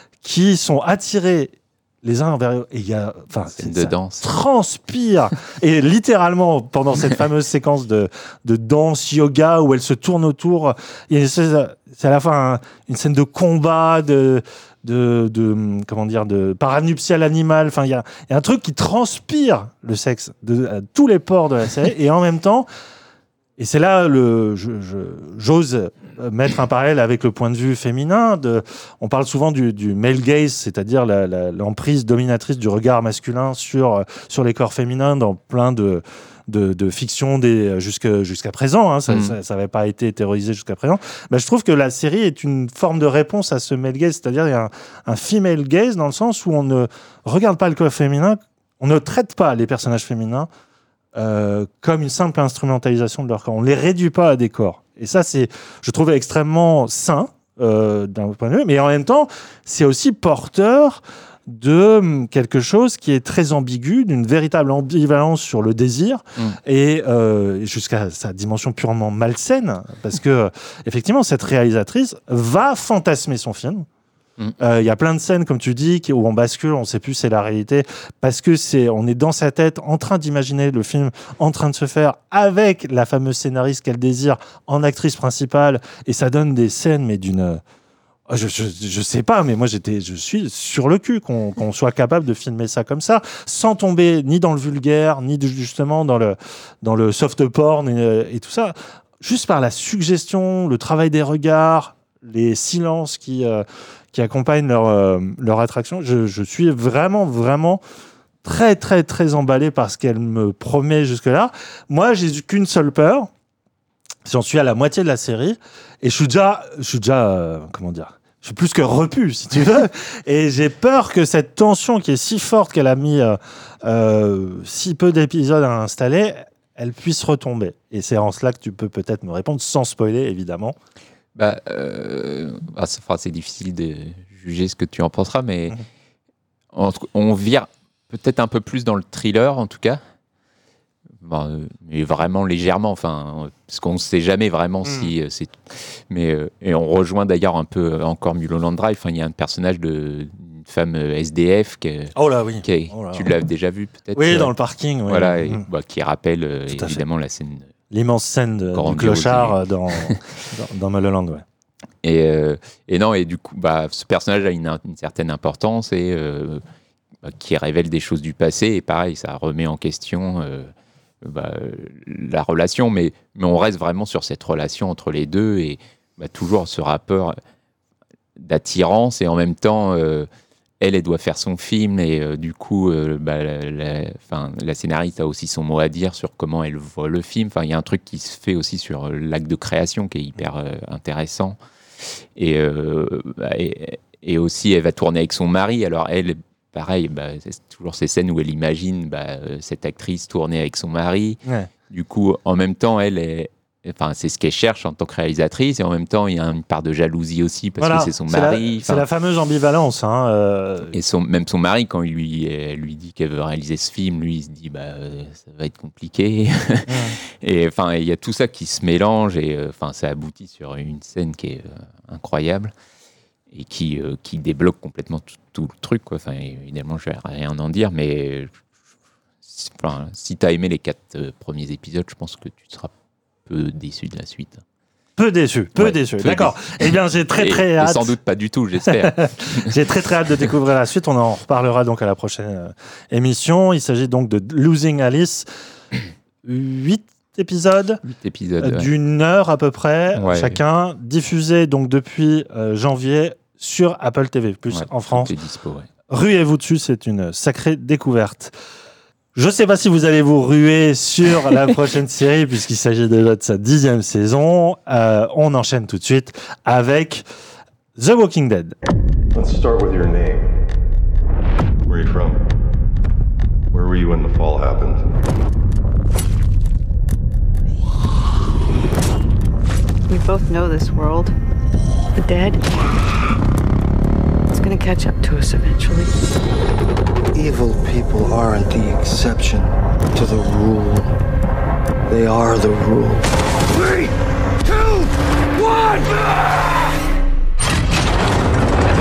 qui sont attirés les uns envers et il y a enfin de danse transpire et littéralement pendant cette fameuse séquence de de danse yoga où elle se tourne autour c'est à la fois une scène de combat de de, de comment dire de paranuptial animal. Enfin, il y a, y a, un truc qui transpire le sexe de tous les ports de la série et en même temps. Et c'est là le j'ose mettre un parallèle avec le point de vue féminin. De, on parle souvent du, du male gaze, c'est-à-dire l'emprise dominatrice du regard masculin sur sur les corps féminins dans plein de de, de fiction jusqu'à jusqu'à présent. Hein, ça n'avait mm. pas été terrorisé jusqu'à présent. Mais je trouve que la série est une forme de réponse à ce male gaze, c'est-à-dire il y a un, un, female gaze dans le sens où on ne regarde pas le corps féminin, on ne traite pas les personnages féminins euh, comme une simple instrumentalisation de leur corps. On les réduit pas à des corps. Et ça, c'est, je trouve, extrêmement sain euh, d'un point de vue, mais en même temps, c'est aussi porteur de hum, quelque chose qui est très ambigu, d'une véritable ambivalence sur le désir et euh, jusqu'à sa dimension purement malsaine, parce que effectivement cette réalisatrice va fantasmer son film. Mm. Euh, il y a plein de scènes, comme tu dis, où on bascule, on sait plus c'est la réalité, parce que c'est, on est dans sa tête, en train d'imaginer le film en train de se faire avec la fameuse scénariste qu'elle désire en actrice principale, et ça donne des scènes, mais d'une je, je, je, sais pas, mais moi j'étais, je suis sur le cul qu'on soit capable de filmer ça comme ça, sans tomber ni dans le vulgaire, ni justement dans le dans le soft porn et, tout ça, juste par la suggestion, le travail des regards, les silences qui euh, qui accompagnent leur euh, leur attraction. Je, je, suis vraiment vraiment très très très emballé par ce qu'elle me promet jusque là. Moi, j'ai qu'une seule peur, J'en suis à la moitié de la série et je suis déjà, je suis déjà, euh, comment dire, je suis plus que repu, si tu veux. et j'ai peur que cette tension qui est si forte qu'elle a mis euh, euh, si peu d'épisodes à installer, elle puisse retomber. Et c'est en cela que tu peux peut-être me répondre sans spoiler, évidemment. Bah, bah c'est difficile de juger ce que tu en penseras, mais mhm. on, on vire peut-être un peu plus dans le thriller, en tout cas. Bon, mais vraiment légèrement, enfin, parce qu'on ne sait jamais vraiment hmm. si euh, c'est. Mais euh, et on rejoint d'ailleurs un peu euh, encore Mulholland Drive. Enfin, il y a un personnage de une femme SDF qui, oh là oui, oh tu l'as déjà vu peut-être? Oui, dans le parking. Voilà, hmm. bah, qui rappelle évidemment la scène. L'immense scène de, du clochard dans, dans, Mulholland, ouais. Et, et, non, et du coup, bah, ce personnage a une, une certaine importance et bah, qui révèle des choses du passé. Et pareil, ça remet en question euh, bah, la relation, mais, on reste vraiment sur cette relation entre les deux et bah, toujours ce rapport d'attirance et en même temps, euh, elle, elle doit faire son film et euh, du coup, euh, bah, la, scénariste a aussi son mot à dire sur comment elle voit le film. Il y a un truc qui se fait aussi sur l'acte de création qui est hyper intéressant. Et, et aussi, elle va tourner avec son mari. Alors, elle, pareil, bah, c'est toujours ces scènes où elle imagine bah, euh, cette actrice tourner avec son mari. Ouais. Du coup, en même temps, elle est. Enfin, c'est ce qu'elle cherche en tant que réalisatrice, et en même temps, il y a une part de jalousie aussi parce Voilà, que c'est son mari. C'est la fameuse ambivalence. Hein, euh, et son, même son mari, quand il lui, elle lui dit qu'elle veut réaliser ce film, lui, il se dit bah euh, ça va être compliqué. et enfin, il y a tout ça qui se mélange et enfin, ça aboutit sur une scène qui est euh, incroyable et qui, euh, qui débloque complètement tout, tout le truc. Quoi. Enfin, évidemment, je vais rien en dire, mais enfin, si tu as aimé les quatre euh, premiers épisodes, je pense que tu seras peu déçu de la suite. Peu déçu, peu Ouais, déçu. D'accord. Eh bien, j'ai très très et hâte. sans doute pas du tout, j'espère. J'ai très très hâte de découvrir la suite. On en reparlera donc à la prochaine euh, émission. Il s'agit donc de Losing Alice. Huit épisodes Huit épisodes. ouais. d'une heure à peu près Ouais. chacun, diffusés donc depuis euh, janvier sur Apple TV+, Ouais, en France. tout est dispo, ouais. Ruez-vous dessus, c'est une sacrée découverte. Je ne sais pas si vous allez vous ruer sur la prochaine série, puisqu'il s'agit déjà de sa dixième saison. Euh, on enchaîne tout de suite avec The Walking Dead. Let's start with your name. Where are you from? Where were you when the fall happened? We both know this world. The dead. It's gonna catch up to us eventually. Evil people aren't the exception to the rule. They are the rule. Three, two, one!